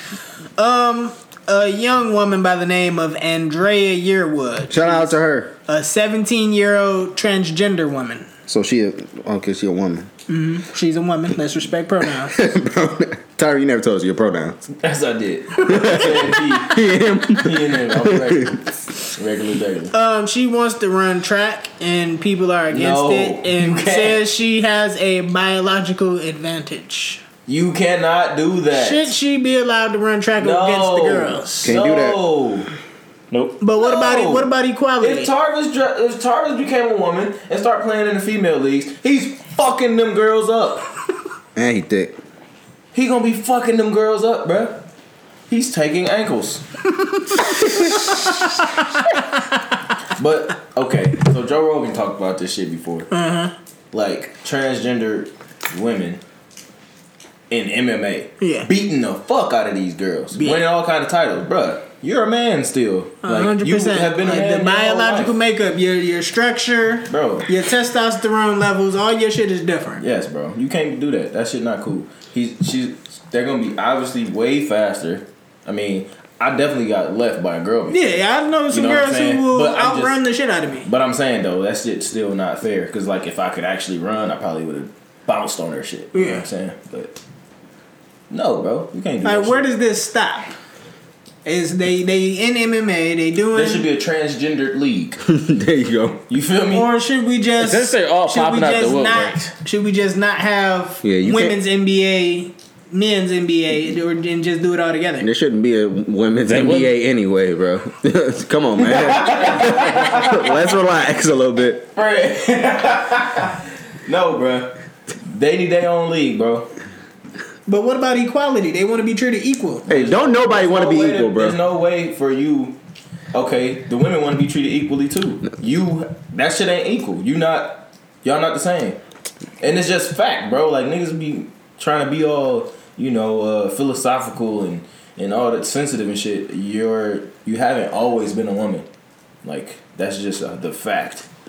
um, a young woman by the name of Andrea Yearwood, Shout out to her. a 17 year old transgender woman. So she, a, okay, she a woman. She's a woman. Let's respect pronouns. Tyra, you never told us your pronouns. Yes, I did. Said he, he and him. I'm regular. Regular, regular. um, she wants to run track, and people are against No, it, and you can't. says she has a biological advantage. You cannot do that. Should she be allowed to run track no. against the girls? Can't do that. no. do that. Nope. But what about No. what about equality? If Tarvis, dr- if Tarvis became a woman and start playing in the female leagues, he's fucking them girls up. And he thick. He gonna be fucking them girls up, bruh. He's taking ankles. but okay, so Joe Rogan talked about this shit before. Uh-huh. Like transgender women in MMA, Yeah. beating the fuck out of these girls, Yeah. winning all kind of titles, bruh. You're a man still. A hundred you percent. have been a Like, man the your whole biological life. makeup, your your structure, Bro. your testosterone levels, all your shit is different. Yes, bro. You can't do that. That shit not cool. He's she's they're gonna be obviously way faster. I mean, I definitely got left by a girl. before. Yeah, I know some know what I'm girls saying? who will But I'm just- outrun the shit out of me. But I'm saying though, that shit's still not fair. Cause like if I could actually run, I probably would have bounced on her shit. You know what Yeah. I'm saying? But no, bro, you can't do Like, that. where shit. does this stop? Is they they in MMA? They There should doing be a transgendered league. there you go. You feel me? or should we just Since they're all should we popping out the just woodworks. not should we just not have Yeah, you women's NBA, men's NBA, or and just do it all together? There shouldn't be a women's They NBA anyway, bro. Come on, man. Let's relax a little bit. no, bro. They need their own league, bro. But what about equality? They want to be treated equal. Hey, don't nobody want to no be way equal, to- bro. There's no way for you. Okay, the women want to be treated equally too. You that shit ain't equal. You not y'all not the same, and it's just fact, bro. Like niggas be trying to be all you know uh, philosophical and and all that sensitive and shit. You're you haven't always been a woman. Like that's just uh, the fact.